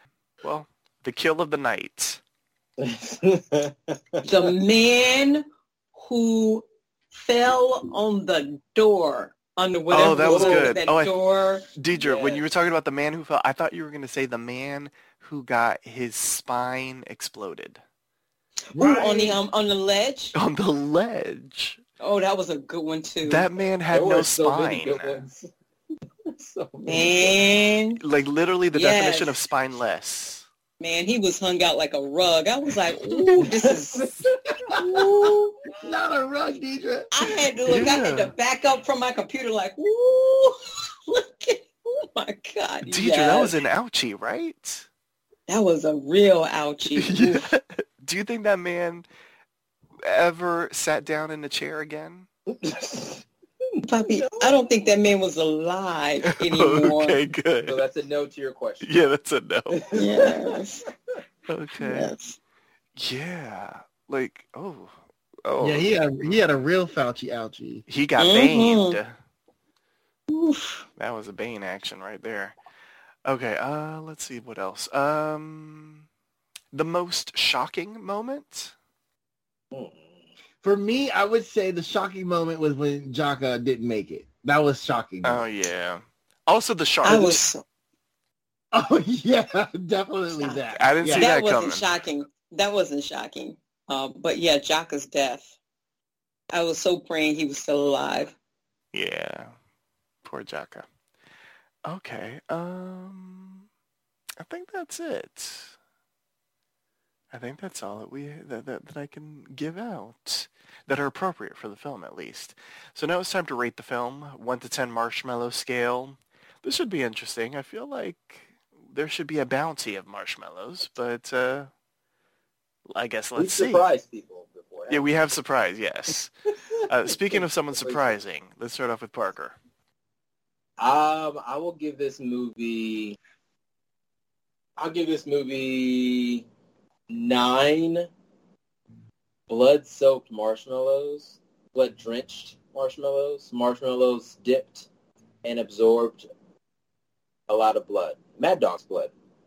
Well, the kill of the night. The man who fell on the door on the whatever Oh, that was good. that Oh, I- door. Deidre, when you were talking about the man who fell, I thought you were going to say the man who got his spine exploded Ooh, on the um, on the ledge. on the ledge. Oh, that was a good one too. That man had There no so spine. so many. man, Like literally the Yes. definition of spineless. Man, he was hung out like a rug. I was like, ooh, this is. Ooh. Not a rug, Deidre. I had to look. I had to back up from my computer, like, ooh, look at. Oh my God. Deidre, yes. that was an ouchie, right? that was a real ouchie. Yeah. Do you think that man ever sat down in a chair again? Puppy, I don't think that man was alive anymore. okay, good. So good. that's a no to your question. Yeah, that's a no. Yes. Okay. Yes. Yeah. Like, oh. Oh. Yeah, he had, he had a real Fauci algae. He got Mhm. baned. Oof. That was a Bane action right there. Okay, uh, let's see what else. Um, the most shocking moment. For me, I would say the shocking moment was when Jaka didn't make it. That was shocking. Oh yeah. Also the shark. I was. so- oh yeah, definitely that. I didn't yeah. see that, that wasn't coming. shocking. That wasn't shocking. Um, but yeah, Jaka's death. I was so praying he was still alive. Yeah. Poor Jaka. Okay. Um, I think that's it. I think that's all that we that, that, that I can give out that are appropriate for the film at least. So now it's time to rate the film. One to ten marshmallow scale. This should be interesting. I feel like there should be a bounty of marshmallows, but uh, I guess let's see. surprised people before. Yeah, we have surprise. Yes. Uh, speaking of someone surprising, let's start off with Parker. Um, I will give this movie. I'll give this movie nine blood-soaked marshmallows, blood-drenched marshmallows, marshmallows dipped and absorbed a lot of blood. Mad Dog's blood,